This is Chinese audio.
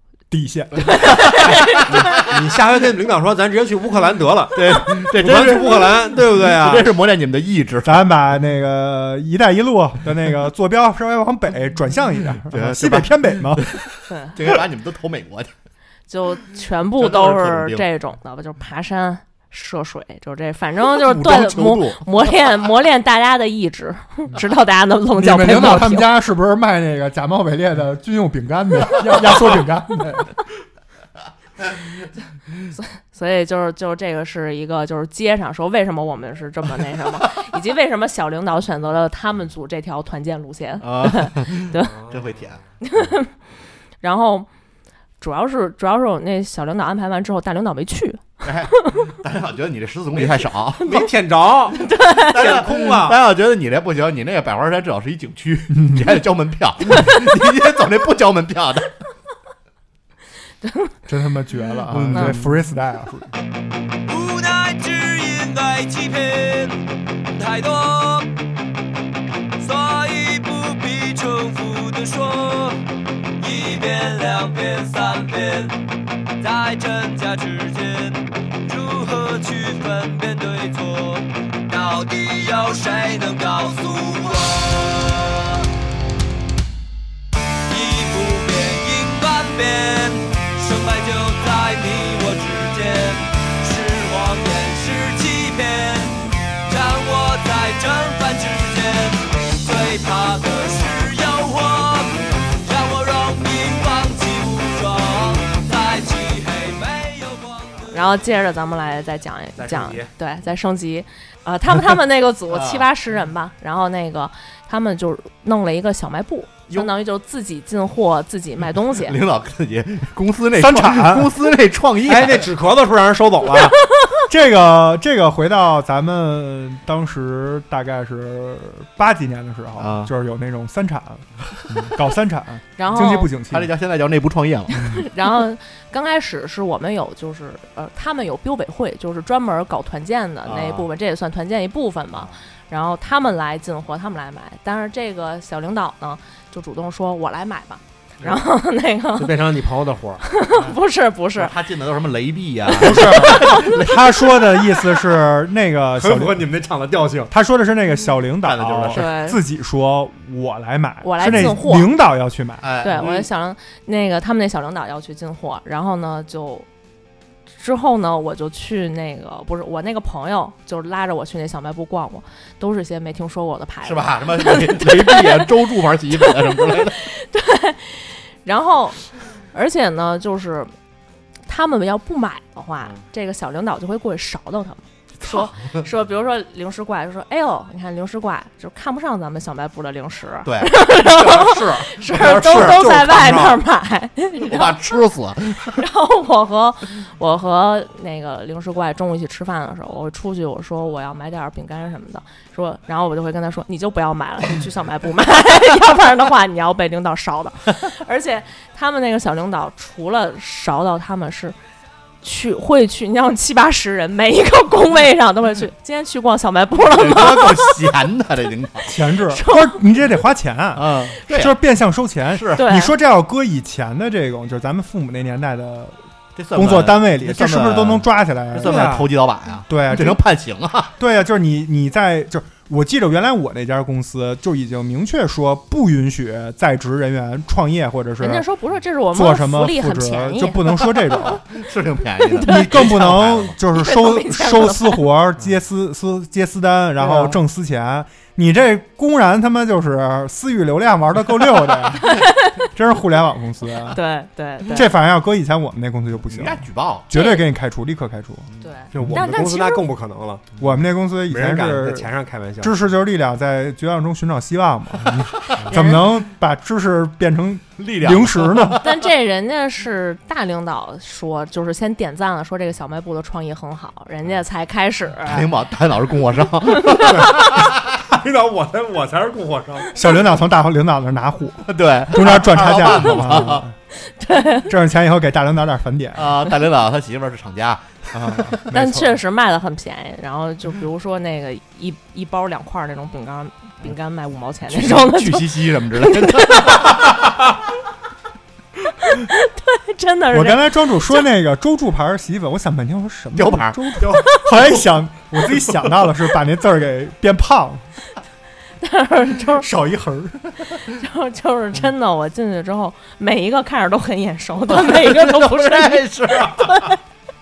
底线你下回跟领导说，咱直接去乌克兰得 了，对，这咱真去是乌克兰，对不对啊这？真是磨练你们的意志。 咱把那个“一带一路”的那个坐标稍微往北转向一点，对西北偏北嘛。对，这该把你们都投美 国去。就全部都是这种的吧，就是爬山、涉水，就是这，反正就是武装锻求磨助磨练磨练大家的意志， 直到大家能棱你角们配领导帽他们停。家是不是卖那个假冒伪劣的军用饼干的压压缩饼干的？所以就是就是这个是一个就是街上说为什么我们是这么那什么，以及为什么小领导选择了他们组这条团建路线。啊， 真会舔。然后主要是主要是我那小领导安排完之后，大领导没去，哎，大家老觉得你这十四公里太少，没舔着，大舔家空啊大了。家老觉得你这不行，你那个百花山至少是一景区，你还得交门 票，你得走那不交门票的。真他妈绝了啊！嗯这 freestyle 属于无奈只应该欺骗太多，所以不必重复的说一遍、两遍、三遍，在真假之间如何去分辨对错？到底有谁能告诉我？衣不变应万变，胜败就在你我之间。是谎言，是欺骗，掌握在正反之间。最怕的是诱惑，让我容易放弃武装，在漆黑没有光的。然后接着咱们来再讲再升一讲级，对，再升级。呃，他们他们那个组啊七八十人吧，然后那个他们就弄了一个小卖部，哟。相当于就自己进货、自己卖东西 领导自己公司那三创产公司那创 业，哎，那纸壳子是不是让人收走了？这个这个回到咱们当时大概是八几年的时候，啊就是有那种三产，搞三产，然后经济不景气他，这叫现在叫内部创业了。然后刚开始是我们有就是呃，他们有标委会，就是专门搞团建的那一部啊分，这也算团建一部分嘛。然后他们来进货，他们来买，但是这个小领导呢就主动说：“我来买吧。”嗯然后那个 就变成你朋友的 活儿。 不是不是，他进的都是什么雷碧啊呀、不是？他说的意思是那个小很符合领，你们那厂的调性。他说的是那个小领导干的就是事对自己说我来买，我来是那进货领导要去买，哎，对，嗯我就想那个他们那小领导要去进货，然后呢就之后呢我就去那个不是我那个朋友，就是拉着我去那小卖部逛逛，都是些没听说过的牌子，是？吧？什么雷雷碧啊、周助牌洗衣粉啊什么之类的。然后而且呢就是他们要不买的话，嗯这个小领导就会过去勺叨他们。说说，比如说零食怪，就说：“哎呦，你看零食怪就看不上咱们小卖部的零食，对，是 是是啊都就是都在外看不上面买。”我怕吃死。然后我和我和那个零食怪中午一起吃饭的时候，我出去我说我要买点饼干什么的，说，然后我就会跟他说，你就不要买了，你去小卖部买，要不然的话你要被领导勺的。而且他们那个小领导除了勺到他们是。去会去，你像七八十人，每一个工位上都会去。今天去逛小卖部了这吗？哥够闲的，这领 导前置，不是你这得花钱，啊，对就是呀变相收钱。是对，你说这要搁以前的这种，就是咱们父母那年代的这算工作不算单位里，这这算是不是都能抓起来这？算对不算啊投机倒把呀？对啊，这这能判刑啊？ 对啊，就是你你在就是我记得原来我那家公司就已经明确说不允许在职人员创业或者人家是说不是，这是我做们什福么利副很职便，宜就，不能说这种，是挺便 宜的。你更不能你就是我 收没见过收私活儿、接嗯私私接私单，然啊后挣私钱。你这公然他妈就是私域流量玩的够溜的 呀，真是互联网公司。啊对对对，这反正要搁以前我们那公司就不行人，家举报，绝对给你开除，立刻开除。对就我但们但公其司实那更不可能了，我们那公司以没人前敢在是钱上开玩 笑。知识就是力量，在绝望中寻找希 望嘛。嗯怎么能把知识变成力量零食呢？ 但这人家是大领导说，就是先点赞了，说这个小卖部的创意很好，人家才开始。大哎领导，大领导是供货商， 领导，我才我才是供货商。小领导从大领导那儿拿货，对中间赚差价。 啊挣着钱以后给大领导点返点。啊，大领导他媳妇儿是厂家，但没错确实卖的很便宜。然后就比如说那个一一包两块儿那种饼干，饼干卖五毛哎钱那种的，去西西什么之类的。 真的是我这刚样。才庄主说那个周助牌洗衣粉，我想半天，我说什么雕牌周助？ 后来一想，我自己想到了是把那字儿给变胖， 少一横儿。就是就是真的，我进去之后，每一个看着都很眼熟， 但每一个都不是认识，